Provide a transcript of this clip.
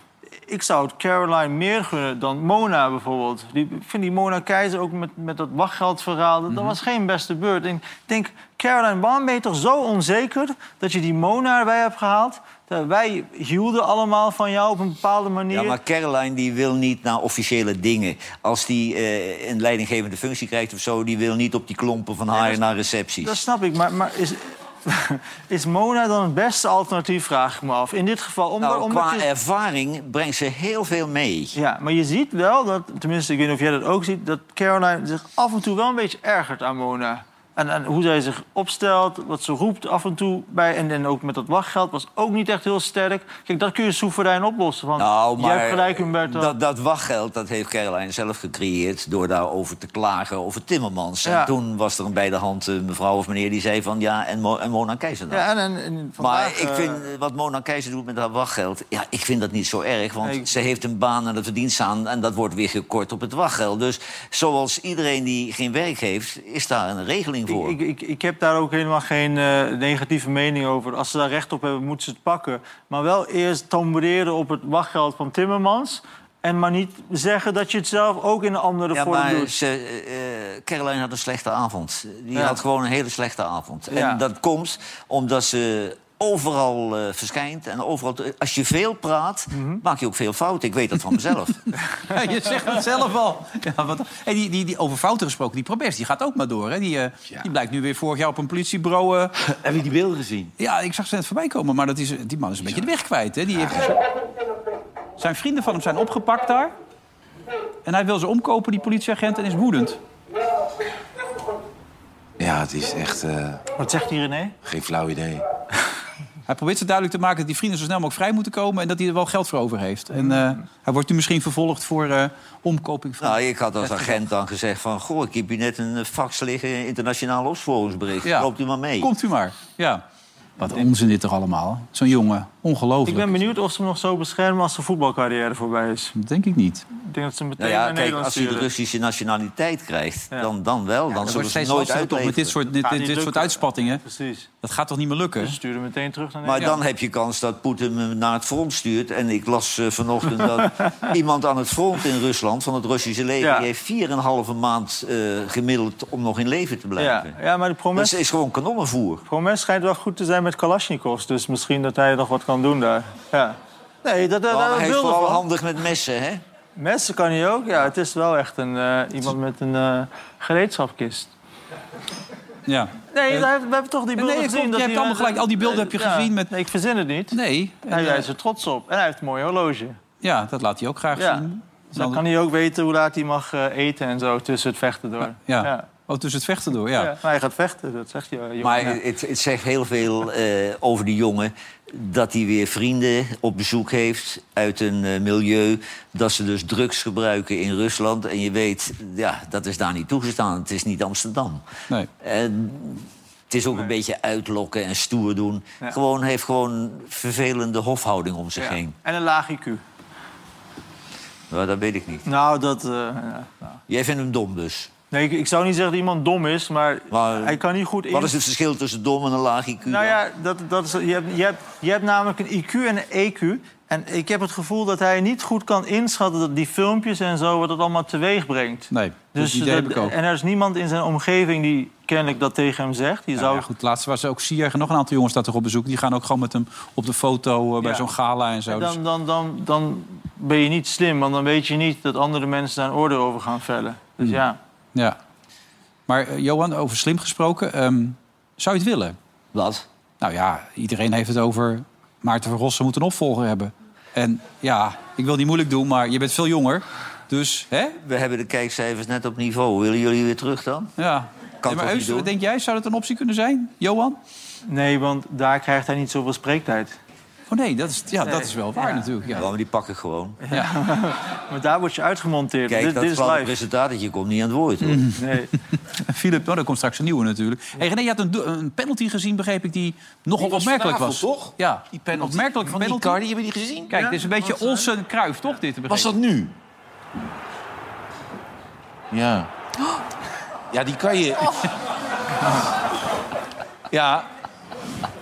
ik zou het Caroline meer gunnen dan Mona bijvoorbeeld. Die, ik vind die Mona Keizer ook met, met dat wachtgeldverhaal. Dat, Mhm. dat was geen beste beurt. En Ik denk, Caroline, waarom ben je toch zo onzeker dat je die Mona erbij hebt gehaald? Dat wij hielden allemaal van jou op een bepaalde manier. Ja, maar Caroline die wil niet naar officiële dingen. Als die eh, een leidinggevende functie krijgt of zo... die wil niet op die klompen van haar naar recepties. Dat snap ik, maar, maar is, is Mona dan het beste alternatief? Vraag ik me af. In dit geval, om, Nou, omdat qua je- ervaring brengt ze heel veel mee. Ja, maar je ziet wel dat, tenminste, ik weet niet of jij dat ook ziet, dat Caroline zich af en toe wel een beetje ergert aan Mona. En, en hoe zij zich opstelt, wat ze roept af en toe bij. En, en ook met dat wachtgeld was ook niet echt heel sterk. Kijk, dat kun je soeverein oplossen. Want Nou, maar jij hebt gelijk, Humberto. Dat, dat wachtgeld dat heeft Caroline zelf gecreëerd... door daarover te klagen over Timmermans. En Ja. toen was er een bij de hand eh, mevrouw of meneer die zei van... ja, en, Mo- en Mona Keizer dan. ja, en, en, en maar vandaag, ik eh, vind eh, wat Mona Keizer doet met haar wachtgeld... ja, ik vind dat niet zo erg, want Nee, ik- ze heeft een baan en dat verdient ze aan... en dat wordt weer gekort op het wachtgeld. Dus zoals iedereen die geen werk heeft, is daar een regeling voor. Ik, ik, ik, ik heb daar ook helemaal geen eh, negatieve mening over. Als ze daar recht op hebben, moeten ze het pakken. Maar wel eerst tamboureren op het wachtgeld van Timmermans. En maar niet zeggen dat je het zelf ook in een andere Ja, vorm maar doet. ze, eh, eh, Caroline had een slechte avond. Die Ja. had gewoon een hele slechte avond. Ja. En dat komt omdat ze overal eh, verschijnt. En overal, als je veel praat, Mhm. maak je ook veel fouten. Ik weet dat van mezelf. je zegt het zelf al. Ja, wat, hey, die, die, die over fouten gesproken, die Probest, die gaat ook maar door. Hè? Die, eh, die blijkt nu weer vorig jaar op een politiebureau... eh, Heb je die beelden gezien? Ja, ik zag ze net voorbij komen, maar dat is, die man is een beetje de weg kwijt. Hè? Die heeft... dus Zijn vrienden van hem zijn opgepakt daar. En hij wil ze omkopen, die politieagent, en is woedend. Ja, het is echt eh, eh, Wat zegt hij, René? geen flauw idee. Hij probeert ze duidelijk te maken dat die vrienden zo snel mogelijk vrij moeten komen... en dat hij er wel geld voor over heeft. En eh, hij wordt nu misschien vervolgd voor eh, omkoping van... Nou, ik had als agent dan gezegd van... goh, ik heb hier net een eh, fax liggen, internationaal opsporingsbericht. Ja. Loopt u maar mee. Komt u maar. Ja. Wat onzin dit toch allemaal? Zo'n jongen. Ongelooflijk. Ik ben benieuwd of ze hem nog zo beschermen als zijn voetbalcarrière voorbij is. Dat denk ik niet. Ik denk dat ze hem meteen Nou ja, naar kijk, Nederland als hij de sturen. Russische nationaliteit krijgt, Ja. dan, dan wel. Dan Dat wordt zullen ze hem steeds nooit lastiger toch uitleveren. met dit soort, dit, Gaat dit, niet dit soort lukken. uitspattingen. Precies. Dat gaat toch niet meer lukken? Ze sturen hem meteen terug naar Maar Nederland. dan heb je kans dat Poetin hem naar het front stuurt. En ik las eh, vanochtend dat iemand aan het front in Rusland... van het Russische leger, Ja. die heeft 4,5 maand eh, gemiddeld om nog in leven te blijven. ja. ja, maar de Dat is, promes, is gewoon kanonnenvoer. promes schijnt wel goed te zijn met Kalashnikovs. Dus misschien dat hij nog wat kan doen daar. Ja. Nee, dat, dat, Maar dat hij is wilde vooral van. handig met messen, hè? Mensen kan hij ook. Ja, het is wel echt een, eh, iemand met een eh, gereedschapkist. Ja. Nee, Eh, we hebben we hebben toch die nee, beelden klopt. gezien. Je dat hebt hij- eh, allemaal gelijk. Al die beelden heb je Ja. gezien met- Nee, ik verzin het niet. Nee. En, Hij, hij eh, is er trots op. En hij heeft een mooi horloge. ja, dat laat hij ook graag Ja. zien. Dus dan kan hij ook weten hoe laat hij mag eh, eten en zo tussen het vechten door. ja. Oh, tussen het vechten door, ja. Ja, Maar hij gaat vechten, dat zegt je jongen. Maar Ja. het, het zegt heel veel eh, over die jongen. Dat hij weer vrienden op bezoek heeft uit een eh, milieu. Dat ze dus drugs gebruiken in Rusland. En je weet, ja, dat is daar niet toegestaan. Het is niet Amsterdam. Nee. En Eh, het is ook een beetje uitlokken en stoer doen. Gewoon hij heeft gewoon vervelende hofhouding om zich Ja. heen. En een laag IQ. Maar dat weet ik niet. Nou, dat... eh, ja, nou. Jij vindt hem dom dus. Nee, ik, ik zou niet zeggen dat iemand dom is, maar, Maar, hij kan niet goed in... Wat is het verschil tussen dom en een laag IQ? Nou dan? ja, dat, dat is, je, hebt, je, hebt, je hebt namelijk een IQ en een EQ. En ik heb het gevoel dat hij niet goed kan inschatten... dat die filmpjes en zo, wat het allemaal teweeg brengt. Nee, dus die idee dat- heb ik ook. En er is niemand in zijn omgeving die kennelijk dat tegen hem zegt. Nou Die Ja, zou ja, goed, laatst was er ook Sier en nog een aantal jongens dat er op bezoek. Die gaan ook gewoon met hem op de foto eh, bij Ja. zo'n gala en zo. Dus- Dan, dan, dan, dan ben je niet slim, want dan weet je niet dat andere mensen daar een oordeel over gaan vellen. Dus ja. ja. Maar eh, Johan, over slim gesproken. ehm, zou je het willen? Wat? Nou ja, iedereen heeft het over Maarten van Rossum moet een opvolger hebben. En ja, ik wil niet moeilijk doen, maar je bent veel jonger. Dus, hè? We hebben de kijkcijfers net op niveau. Willen jullie weer terug dan? Ja. toch maar niet Eus, doen? wat denk jij? Zou dat een optie kunnen zijn, Johan? Nee, want daar krijgt hij niet zoveel spreektijd. Oh nee, dat is, ja, dat is wel waar natuurlijk. Ja, Ja. maar die pak ik gewoon. Maar daar word je uitgemonteerd. Kijk, dit, dat dit is flauwe live. Mm. resultaat dat je komt niet aan het woord. hoor. Nee. Philip, nou, er komt straks een nieuwe natuurlijk. Hey, René, je had een, do- een penalty gezien, begreep ik, die nogal was opmerkelijk was. vanavond, toch? Ja, Die penalty opmerkelijk van penalty. Icardi, hebben je die gezien? Kijk, dit is een beetje Olsen-Kruif, toch, dit te eh, Was begrijpen? dat nu? Ja. Ja, die kan je... Oh. Ja.